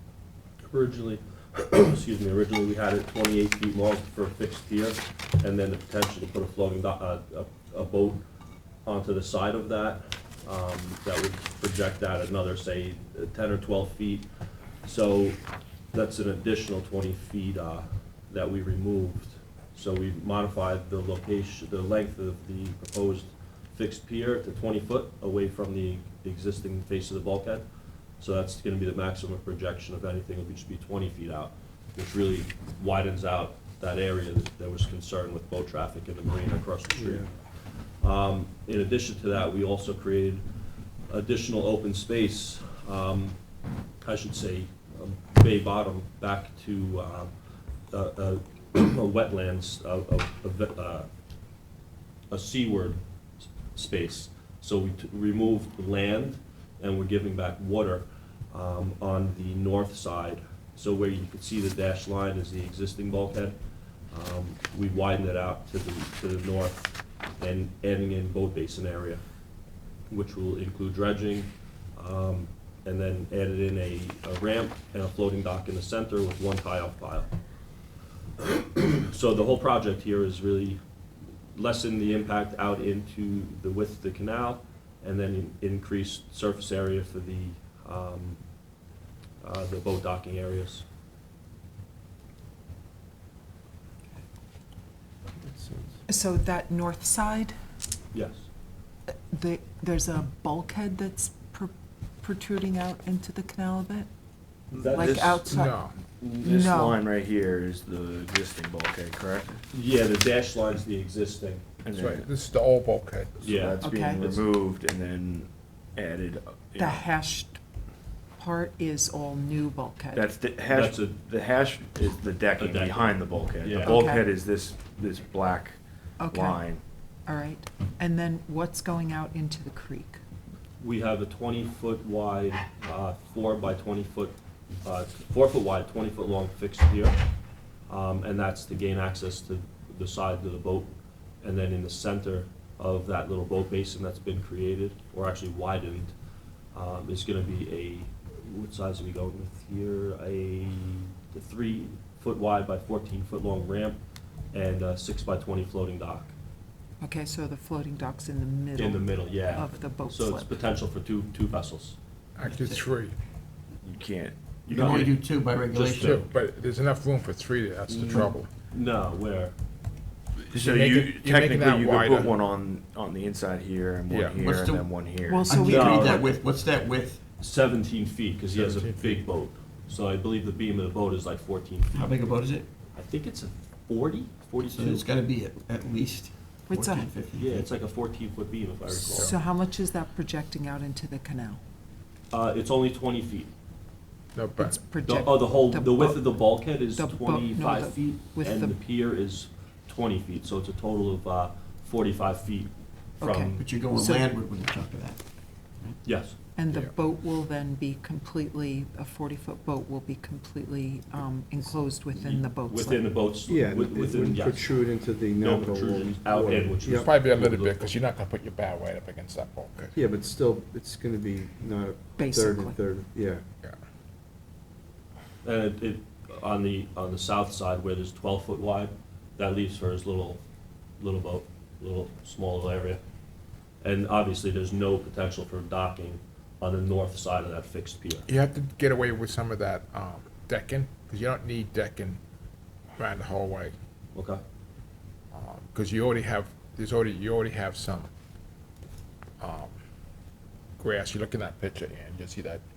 Originally, excuse me, originally we had it twenty-eight feet long for a fixed pier, and then the potential to put a floating dock, a, a, a boat onto the side of that. Um, that would project that another, say, ten or twelve feet. So that's an additional twenty feet, uh, that we removed. So we modified the location, the length of the proposed fixed pier to twenty foot away from the existing face of the bulkhead. So that's gonna be the maximum projection of anything, it'll just be twenty feet out, which really widens out that area that there was concern with boat traffic in the marina across the street. Um, In addition to that, we also created additional open space, um, I should say, um, bay bottom back to um, a a- a wetlands, a- a- a ve- uh, a seaward s- space. So we t- removed land and we're giving back water um, on the north side. So where you can see the dashed line is the existing bulkhead. Um, We widened it out to the, to the north and adding in boat basin area, which will include dredging. um, And then added in a a ramp and a floating dock in the center with one tie-off pile. So the whole project here is really lessen the impact out into the width of the canal and then in- increase surface area for the, um, uh, the boat docking areas. So that north side, Yes, the, there's a bulkhead that's pr- protruding out into the canal a bit? Like outside? No, This No. line right here is the existing bulkhead, correct? yeah, the dash line's the existing, And that's then- right, this is the old bulkhead. So yeah. that's Okay. being removed and then added. uh, you The know, hashed part is all new bulkhead? That's the That's hash, a- the hash is the decking decking. behind the bulkhead. Yeah. The Okay. bulkhead is this, this black Okay, all line. right. And then what's going out into the creek? We have a twenty-foot wide, uh, four by twenty-foot, uh, four-foot wide, twenty-foot long fixed pier. Um, and that's to gain access to the side of the boat. And then in the center of that little boat basin that's been created, or actually widened, um, is gonna be a, what size are we going with here? A three-foot wide by fourteen-foot long ramp and a six by twenty floating dock. Okay, so the floating dock's in the middle? In the middle, yeah. Of the boat So it's slip? potential for two, two vessels. Actually, three, You can't, you You can only can't, do two by regulation. two, but there's enough room for three, that's the trouble. No, where? so you're making- you're you, making that technically you could wider. put one on, on the inside here and Yeah. one here What's and the- then one here. Well, I so need we, to No. read that width, what's that width? 17 feet, because he has a 17 big boat. So I believe the beam of the boat is like 14 feet. How big a boat is it? I think it's a 40, So it's 42? gotta be at, at least What's that? fourteen, fifteen. Yeah, it's like a 14-foot beam, if I so recall. how much is that projecting out into the canal? Uh, It's only 20 feet. No, It's but, The- project- Oh, the whole, the width bu- of the bulkhead is the bu- no, the- 25 feet, with and the- the pier is 20 feet, so it's a total of uh, 45 feet Okay. from, But you're going So- landward with a chunk of that. yes, And the Yeah. boat will then be completely, a 40-foot boat will be completely um, enclosed within the boat within the slip? boats. Yeah, wi- it Within, wouldn't yes. protrude into the No nominal. protrusions out water. in, which is. Yep. probably a little bit, because you're not gonna put your bow right up against that bulkhead. Yeah, but still, it's gonna be not a third Basically. and third, yeah. Yeah. And Uh, it, it, on the, on the south side where there's twelve foot wide, that leaves for his little, little boat, little small area. And obviously, there's no potential for docking on the north side of that fixed pier. You have to get away with some of that, um, decking, because you don't need decking around the hallway. Okay? Because you already have, there's already, you already have some, um, grass, you look in that picture, and you see that,